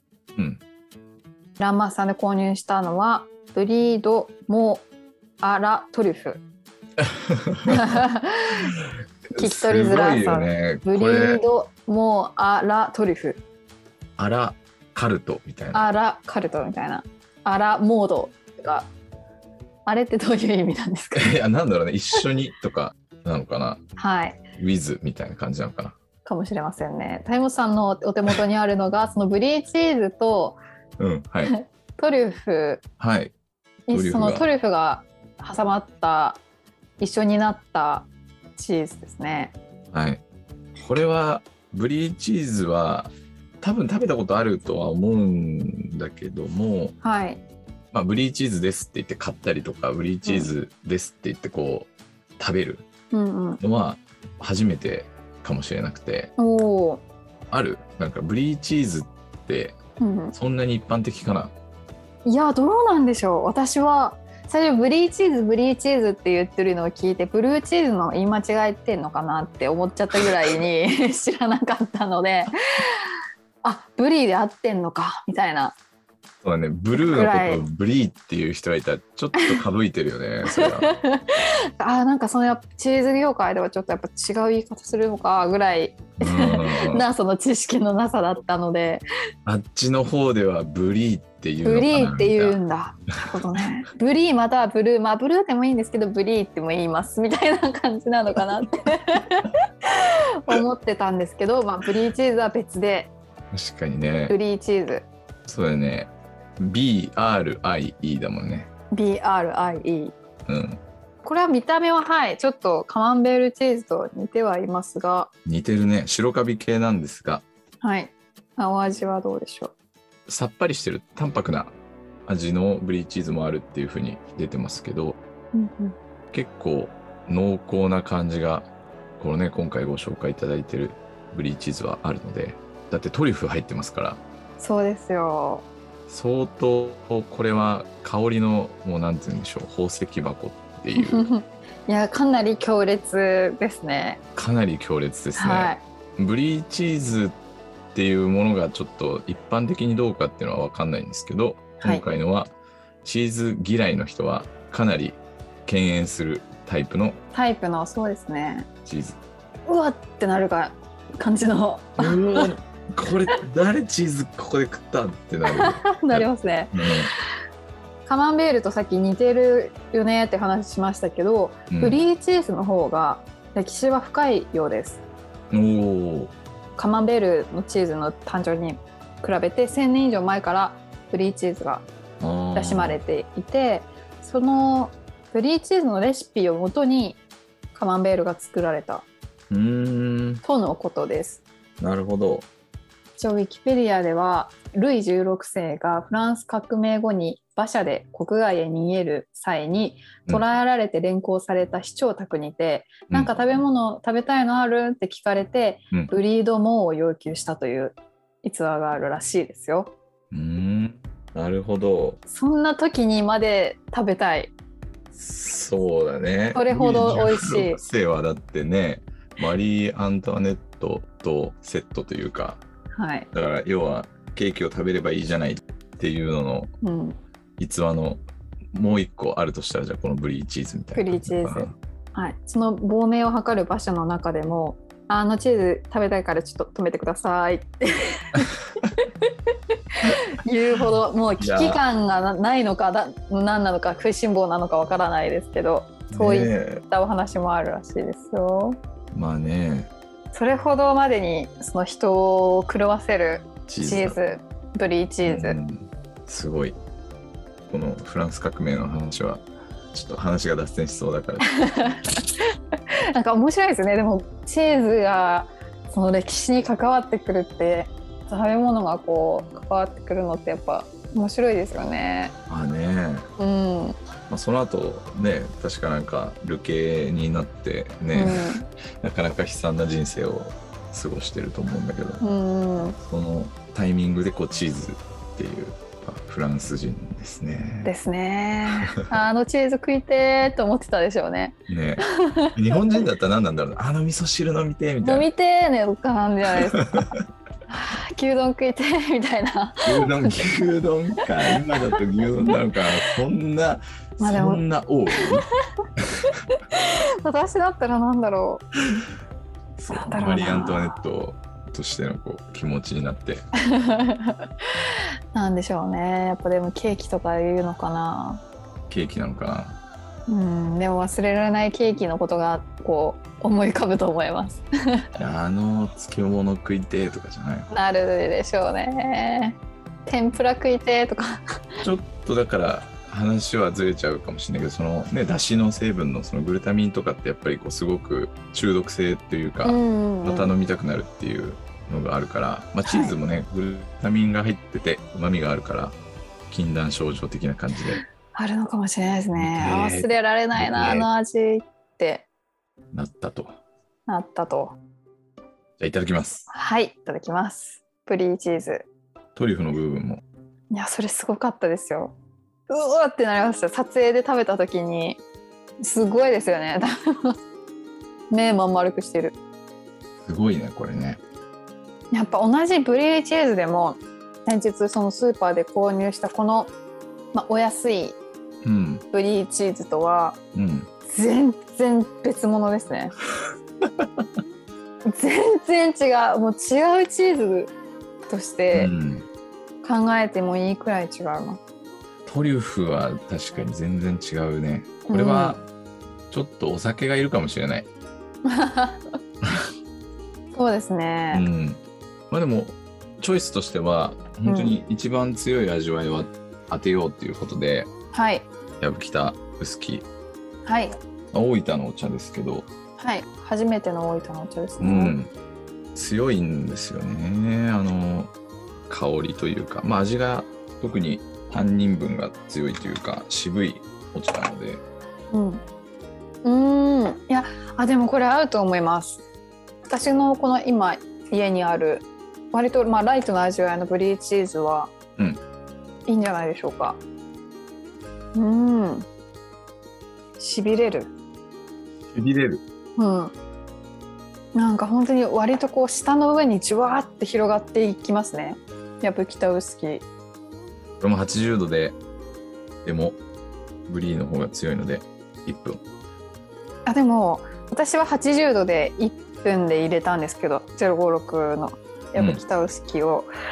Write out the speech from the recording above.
うん。ランマスさんで購入したのはブリードモアラトリュ フ聞き取りづらさすごいよね。ブリこーれ、ドモアラトリュフアラカルトみたいな。アラカルトみたいなアラモードとかあれってどういう意味なんです か いや、なんだろうね。一緒にとかなのかな。はいウィズみたいな感じなのかな。かもしれませんね。タイムさんのお手元にあるのがそのブリーチーズとうん。はい。トリュフはい。トリュにフそがのトリュフが挟まった一緒になったチーズですね。はい。これは、ブリーチーズは、多分食べたことあるとは思うんだけども、はい。まあ、ブリーチーズですって言って買ったりとか、ブリーチーズですって言ってこう、食べるうんうん。のは初めてかもしれなくて、おお。あるなんかブリーチーズってうんそんなに一般的かなうん、いやどうなんでしょう。私は最初ブリーチーズブリーチーズって言ってるのを聞いてブルーチーズの言い間違えてんのかなって思っちゃったぐらいに 知らなかったので。あブリーで合ってんのかみたいなそうだねブルぐらーいのことをブリーっていう人がいたらちょっとかぶいてる よねそれはあーなんかそのやっぱチーズ業界ではちょっとやっぱ違う言い方するのかぐらいうんなその知識のなさだったのであっちの方ではブリーっていうのかブなリーって言うみんだなるほどねブリーまたはブルーまあブルーでもいいんですけどブリーっても言いますみたいな感じなのかなって 思ってたんですけど、まあ、ブリーチーズは別でたいな確かにブねリーチーズそうだね BRIE だもんね BRIE うんこれは見た目ははいちょっとカマンベールチーズと似てはいますが似てるね白カビ系なんですがはいお味はどうでしょうさっぱりしてる淡白な味のブリーチーズもあるっていうふうに出てますけどうんうん結構濃厚な感じがこのね今回ご紹介いただいてるブリーチーズはあるのでだってトリュフ入ってますからそうですよ相当これは香りのもうなんて言うんでしょう宝石箱っていう いやかなり強烈ですね。かなり強烈ですね、はい。ブリーチーズっていうものがちょっと一般的にどうかっていうのは分かんないんですけどはい今回のはチーズ嫌いの人はかなり敬遠するタイプのタイプのそうですね。チーズうわってなるが感じのうわこれ誰チーズここで食ったってなる、 なりますね。カマンベールとさっき似てるよねって話しましたけど、うんブリーチーズの方が歴史は深いようです。うんおーカマンベールのチーズの誕生に比べて1000年以上前からブリーチーズがあー親しまれていてそのブリーチーズのレシピをもとにカマンベールが作られたうーんとのことです。なるほど一応ウィキペディアではルイ16世がフランス革命後に馬車で国外へ逃げる際にうん捕らえられて連行された市長宅にて、なんか食べ物食べたいのあるって聞かれて、うんブリードモーを要求したという逸話があるらしいですよ。うーんなるほどそんな時にまで食べたい。そうだねそれほど美味しいルイ16世はだってねマリー・アントワネットとセットというかはい。だから要はケーキを食べればいいじゃないっていうののうん。逸話のもう一個あるとしたらじゃあこのブリーチーズみたいなブリーチーズ感じかなはい。その亡命を図る馬車の中でも、あのチーズ食べたいからちょっと止めてください って言うほどもう危機感がなないのかだ何なのか食いしん坊なのかわからないですけどそういっねえたお話もあるらしいですよ。まあねそれほどまでにその人を狂わせるチチーズブリーチーズ、うんすごいこのフランス革命の話はちょっと話が脱線しそうだ からなんか面白いですねでもチーズがその歴史に関わってくるって食べ物がこう関わってくるのってやっぱ面白いですよね。まあね、うん、うんまあ、その後ね確かなんか流刑になってね、なかなか悲惨な人生を過ごしてると思うんだけど、うんうんそのタイミングでこうチーズっていう、まあフランス人ですね。ですね。あのチーズ食いてーと思ってたでしょうね。ね日本人だったら何なんだろうなあの味噌汁飲みてえみた飲いなみてーねとかなんじゃないですか。牛丼食いてえみたいな牛丼、牛丼か。今だと牛丼なのか。そんな、まあでもそんな多い。私だったらなんだろうそうなんだろうなマリー・アントワネットとしてのこう気持ちになって。なんでしょうねやっぱでもケーキとか言うのかなケーキなのかな。うんでも忘れられないケーキのことがこう思い浮かぶと思いますあの漬物食いてえとかじゃないなるでしょうね天ぷら食いてえとかちょっとだから話はずれちゃうかもしれないけどそのねだしの成分のそのグルタミンとかってやっぱりこうすごく中毒性というか、んまた飲みたくなるっていうのがあるから、まあ、チーズもね、グルタミンが入っててうまみがあるから禁断症状的な感じであるのかもしれないですねねえ忘れられないなあねえの味ってなったとじゃなったとあいただきますはいいただきますプリーチーズトリュフの部分もいやそれすごかったですようわってなりました撮影で食べた時にすごいですよね 目まん丸くしてるすごいねこれねやっぱ同じブリーチーズでも先日そのスーパーで購入したこの、まあ、お安いうんブリーチーズとはうん全然別物ですね 全然違うもう違うチーズとしてうん考えてもいいくらい違います、トリュフは確かに全然違うねこれはちょっとお酒がいるかもしれない、そうですうね、ん、まあでもチョイスとしては本当に一番強い味わいを当てようっていうことで、はいやぶきた臼杵はいまあ大分のお茶ですけど、はい初めての大分のお茶ですうね、ん、強いんですよねあの香りというか、まあ、味が特に担任分が強いというか渋いお茶なのでうん、うーんいやあでもこれ合うと思います私のこの今家にある割とまあライトな味わいのブリーチーズは、うんいいんじゃないでしょうかうんしびれるしびれるうんなんか本当に割とこう舌の上にじわーって広がっていきますねやぶきたウスキこれも80度ででもブリーの方が強いので1分あでも私は80度で1分で入れたんですけど056のやぶきたウスキを、